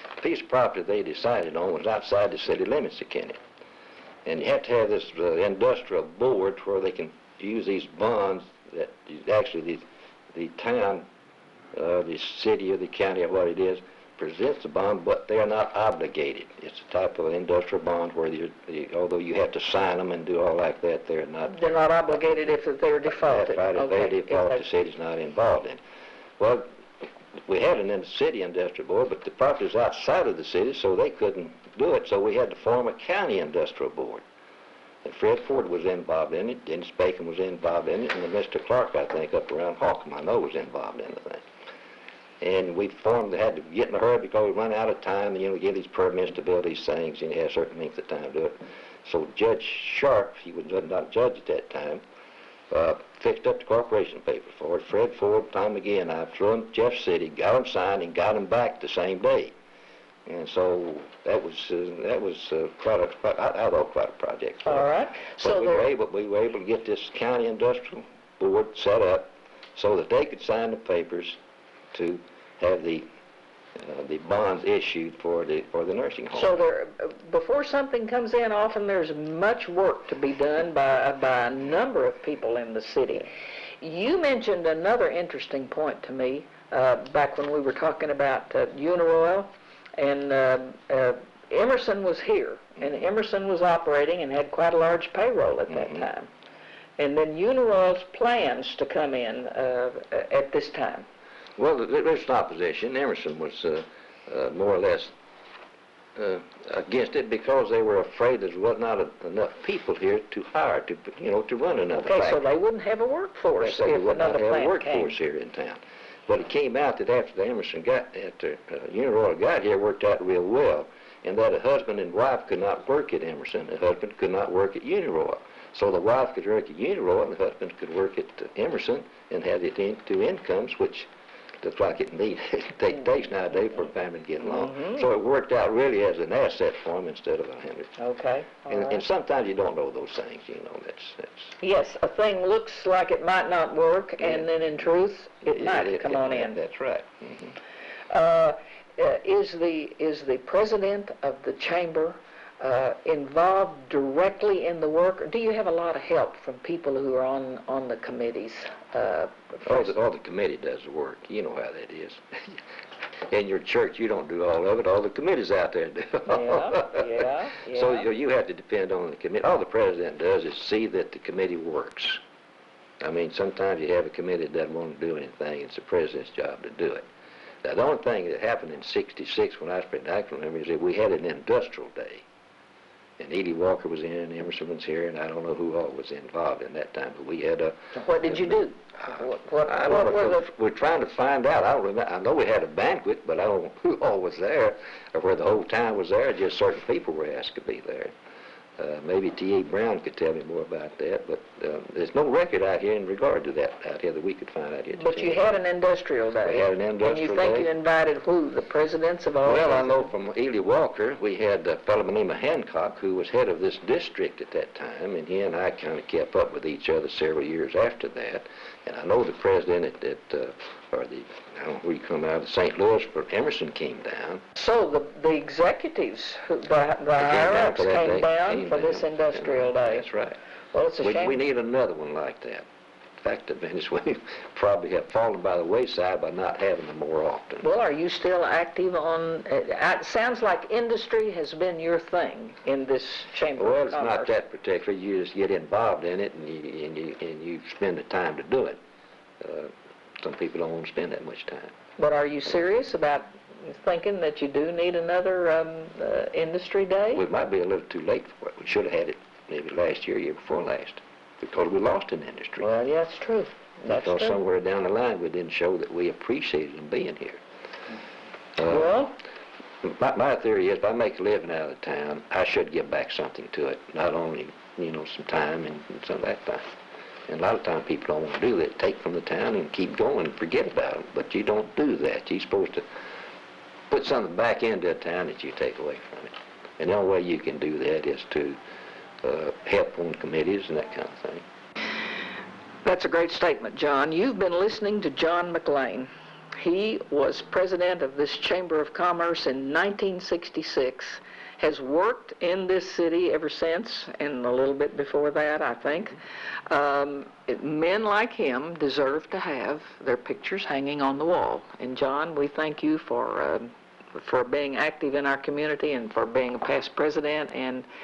the piece of property they decided on was outside the city limits of Kennett. And you have to have this uh, industrial board where they can use these bonds that actually the, the town, uh, the city or the county or what it is, presents a bond, but they are not obligated. It's a type of industrial bond where you, although you have to sign them and do all like that, they're not They're not obligated if they're defaulted. that's right, if they Okay, if default, they- the city's not involved in. Well, we had an in the city industrial board, but the property's outside of the city, so they couldn't do it, so we had to form a county industrial board. And Fred Ford was involved in it, Dennis Bacon was involved in it, and then Mr. Clark, I think, up around Holcomb, I know was involved in the thing. And we formed, had to get in a hurry because we run out of time, and, you know, get these permits to build these things, and you have a certain length of time to do it. So Judge Sharp, he was not a judge at that time, uh, fixed up the corporation papers for it. Fred Ford, Tom McGee, and I flew them to Jeff City, got them signed, and got them back the same day. And so that was uh, that was uh, quite a quite, I, I thought quite a project. All right, But so we were able we were able to get this county industrial board set up so that they could sign the papers to have the uh, the bonds issued for the for the nursing home. so there, before something comes in, often there's much work to be done by, by a number of people in the city. You mentioned another interesting point to me, uh, back when we were talking about uh, and uh, uh, Emerson was here, and Emerson was operating and had quite a large payroll at that Mhm. time. And then Uniroyal's plans to come in uh, at this time. Well, there- there's an opposition. Emerson was uh, uh, more or less uh, against it because they were afraid there was not a, enough people here to hire to, you know, to run another Okay, so they wouldn't have a workforce they if another have a workforce came. here in town. But it came out that after the Emerson got, after uh, Uniroyal got here, it worked out real well, and that a husband and wife could not work at Emerson. The husband could not work at Uniroyal. So the wife could work at Uniroyal, and the husband could work at uh, Emerson, and had it in, two incomes, which looks like it need take takes nowadays for a family to get along. Mhm. So it worked out really as an asset for them instead of a hindrance. Okay, And, right. and sometimes you don't know those things, you know. That's that's. Yes, a thing looks like it might not work, and then in truth, it might it- come it- on in. That's right. Mhm. Uh, uh, is the is the president of the chamber uh, involved directly in the work, or do you have a lot of help from people who are on on the committees? Uh, All the, all the committee does the work. You know how that is. In your church, you don't do all of it. All the committees out there do. Yeah, yeah, So you, you have to depend on the committee. All the president does is see that the committee works. I mean, sometimes you have a committee that doesn't want to do anything. It's the president's job to do it. Now, the only thing that happened in '66 when I was president, I can remember, is that we had an industrial day. And Ely Walker was in, and Emerson was here, and I don't know who all was involved in that time, but we had uh, a, what did you do? What, what, I don't were know. the We're trying to find out. I don't remember. I know we had a banquet, but I don't know who all was there, or where the whole town was there. Just certain people were asked to be there. Uh, maybe T.A. Brown could tell me more about that, but um, there's no record out here in regard to that out here that we could find out here. But you had an industrial day. We had an industrial. And you think day. you invited who? The presidents of all? Well, I know from Ely Walker, we had a fellow by the name of Hancock who was head of this district at that time, and he and I kind of kept up with each other several years after that. And I know the president at, at uh, or the, I don't know where you come out of St. Louis, but Emerson came down. So the, the executives, who, the, the higher-ups came down For this industrial day. That's right. Well, it's a We, shame. we need another one like that. In fact is, we probably have fallen by the wayside by not having them more often. Well, are you still active on, uh, it sounds like industry has been your thing in this Chamber Well, it's Commerce. not that particular. You just get involved in it and you, and you, and you spend the time to do it. Uh, some people don't want to spend that much time. But are you serious about thinking that you do need another um, uh, industry day? We might be a little too late for it. We should have had it maybe last year, year before last, because we lost an industry. Well, yeah, that's true. That's because true. somewhere down the line we didn't show that we appreciated them being here. Uh, Well, My, my theory is if I make a living out of the town, I should give back something to it, not only, you know, some time and, and some of that time. And a lot of times people don't want to do that, take from the town and keep going and forget about them. But you don't do that. You're supposed to put something back into a town that you take away from it. And the only way you can do that is to uh, help on committees and that kind of thing. That's a great statement, John. You've been listening to John McClain. He was president of this Chamber of Commerce in 1966, has worked in this city ever since, and a little bit before that, I think. Um, it- men like him deserve to have their pictures hanging on the wall. And John, we thank you for um for being active in our community and for being a past president, and